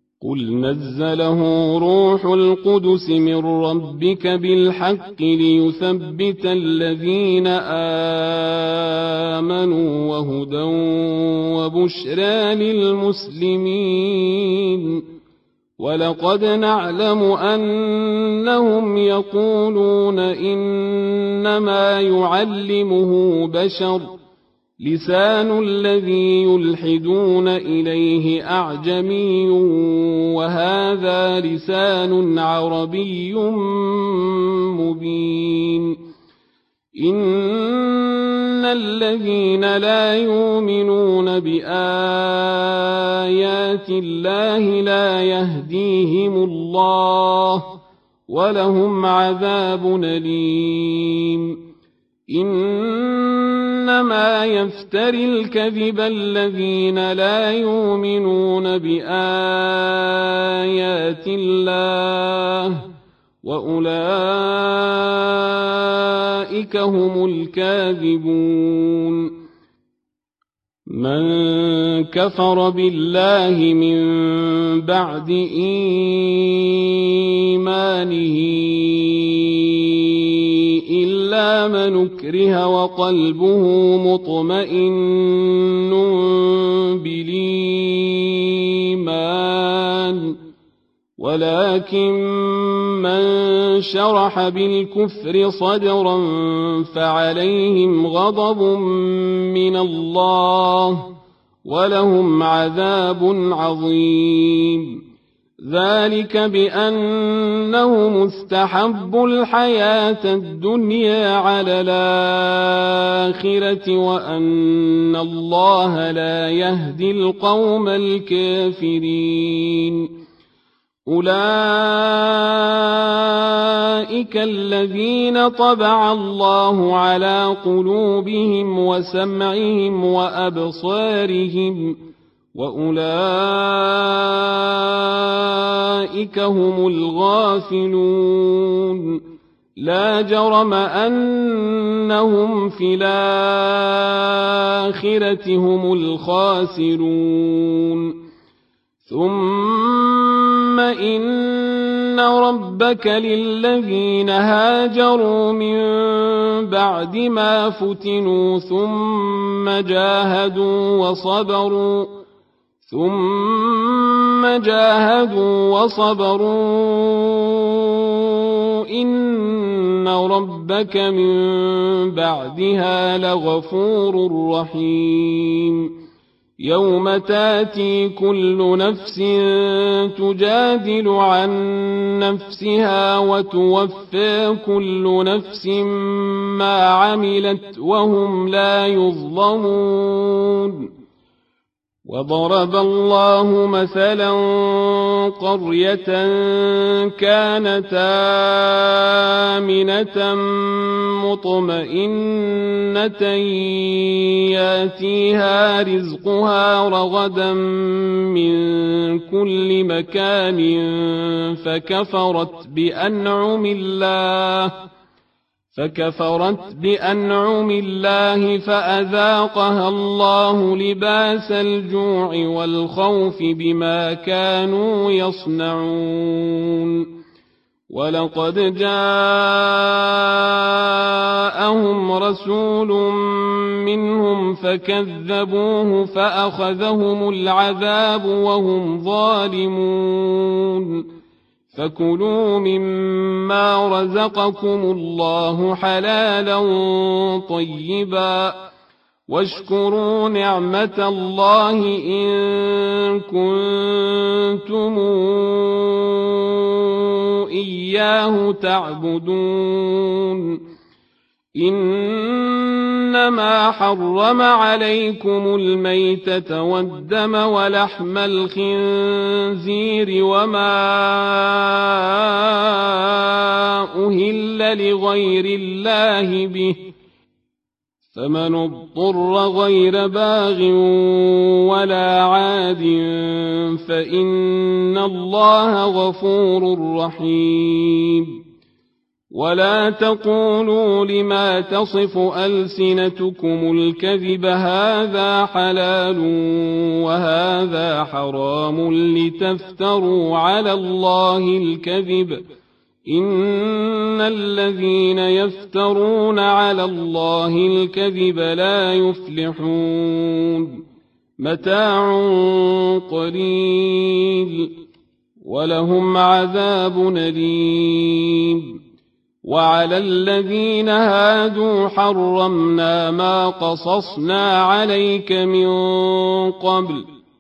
قل نزله روح القدس من ربك بالحق ليثبت الذين آمنوا وهدى وبشرى للمسلمين. ولقد نعلم أنهم يقولون إنما يعلمه بشر. لسان الذي يلحدون إليه أعجمي وهذا لسان عربي مبين. إن الذين لا يؤمنون بآيات الله لا يهديهم الله ولهم عذاب أليم. إنما يفتري الكذب الذين لا يؤمنون بآيات الله وأولئك هم الكاذبون من كفر بالله من بعد إيمانه من أكره وقلبه مطمئن بالإيمان ولكن من شرح بالكفر صدرا فعليهم غضب من الله ولهم عذاب عظيم ذلك بأنه مستحب الحياة الدنيا على الآخرة وأن الله لا يهدي القوم الكافرين. أولئك الذين طبع الله على قلوبهم وسمعهم وأبصارهم وأولئك هم الغافلون لا جرم أنهم في الآخرة هم الخاسرون ثم إن ربك للذين هاجروا من بعد ما فتنوا ثم جاهدوا وصبروا ثم جاهدوا وصبروا. إن ربك من بعدها لغفور رحيم. يوم تأتي كل نفس تجادل عن نفسها وتوفى كل نفس ما عملت وهم لا يظلمون. وضرب الله مثلا قرية كانت آمنة مطمئنة ياتيها رزقها رغدا من كل مكان فكفرت بأنعم الله فكفرت بأنعم الله فأذاقها الله لباس الجوع والخوف بما كانوا يصنعون. ولقد جاءهم رسول منهم فكذبوه فأخذهم العذاب وهم ظالمون. فكلوا مما رزقكم الله حلالا طيبا واشكروا نعمة الله إن كنتم إياه تعبدون إنما حرم عليكم الميتة والدم ولحم الخنزير وما أهل لغير الله به فمن اضطر غير باغ ولا عاد فإن الله غفور رحيم ولا تقولوا لما تصف ألسنتكم الكذب هذا حلال وهذا حرام لتفتروا على الله الكذب. إن الذين يفترون على الله الكذب لا يفلحون. متاع قليل ولهم عذاب أليم. وعلى الذين هادوا حرمنا ما قصصنا عليك من قبل